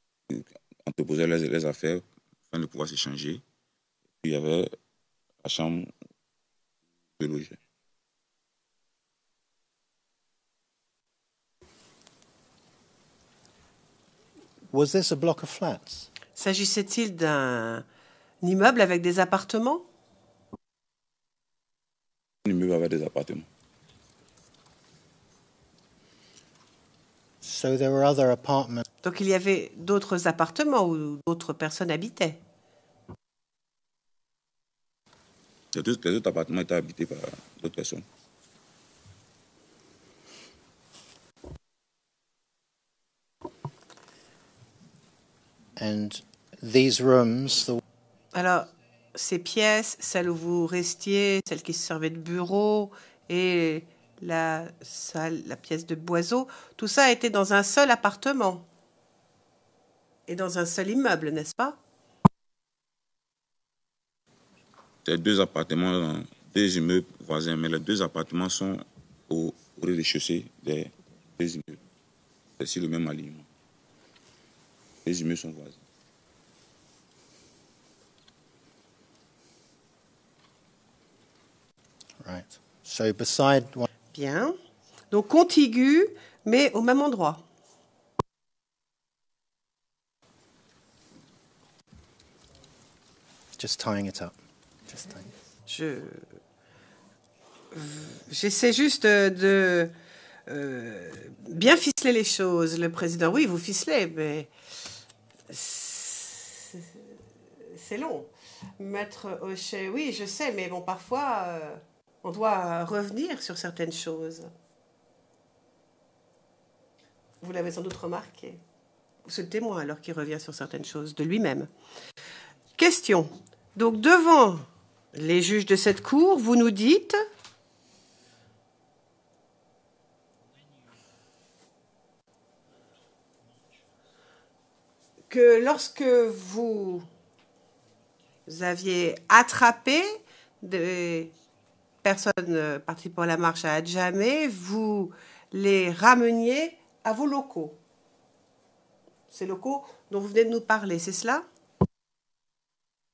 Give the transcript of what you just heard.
entreposaient les, les affaires afin de pouvoir s'échanger. Puis il y avait la chambre de loger. Was this a block of flats? S'agissait-il d'un immeuble avec des appartements? Un immeuble avec des appartements. Donc il y avait d'autres appartements où d'autres personnes habitaient. Les autres appartements étaient habités par d'autres personnes. and these rooms, the Alors, ces pièces, celles où vous restiez, celles qui servaient de bureau et la salle, la pièce de boiseau, tout ça était dans un seul appartement et dans un seul immeuble, n'est-ce pas? C'est deux appartements, dans deux immeubles voisins, mais les deux appartements sont au, au rez-de-chaussée des deux immeubles. C'est sur le même alignement. Les immeubles sont voisins. right. So beside one, Bien. Donc contigu, mais au même endroit. just tying it up. Just tying. Je j'essaie juste de, de, euh, bien ficeler les choses. Le président, oui, vous ficelez, mais c'est c'est long. Maître Hochet, oui, je sais, mais bon, parfois, euh, on doit revenir sur certaines choses. Vous l'avez sans doute remarqué. c'est le témoin alors qui revient sur certaines choses de lui-même. Question. Donc devant les juges de cette cour, vous nous dites que lorsque vous aviez attrapé des personnes participant à la marche à Adjamé, vous les rameniez à vos locaux. Ces locaux dont vous venez de nous parler, c'est cela?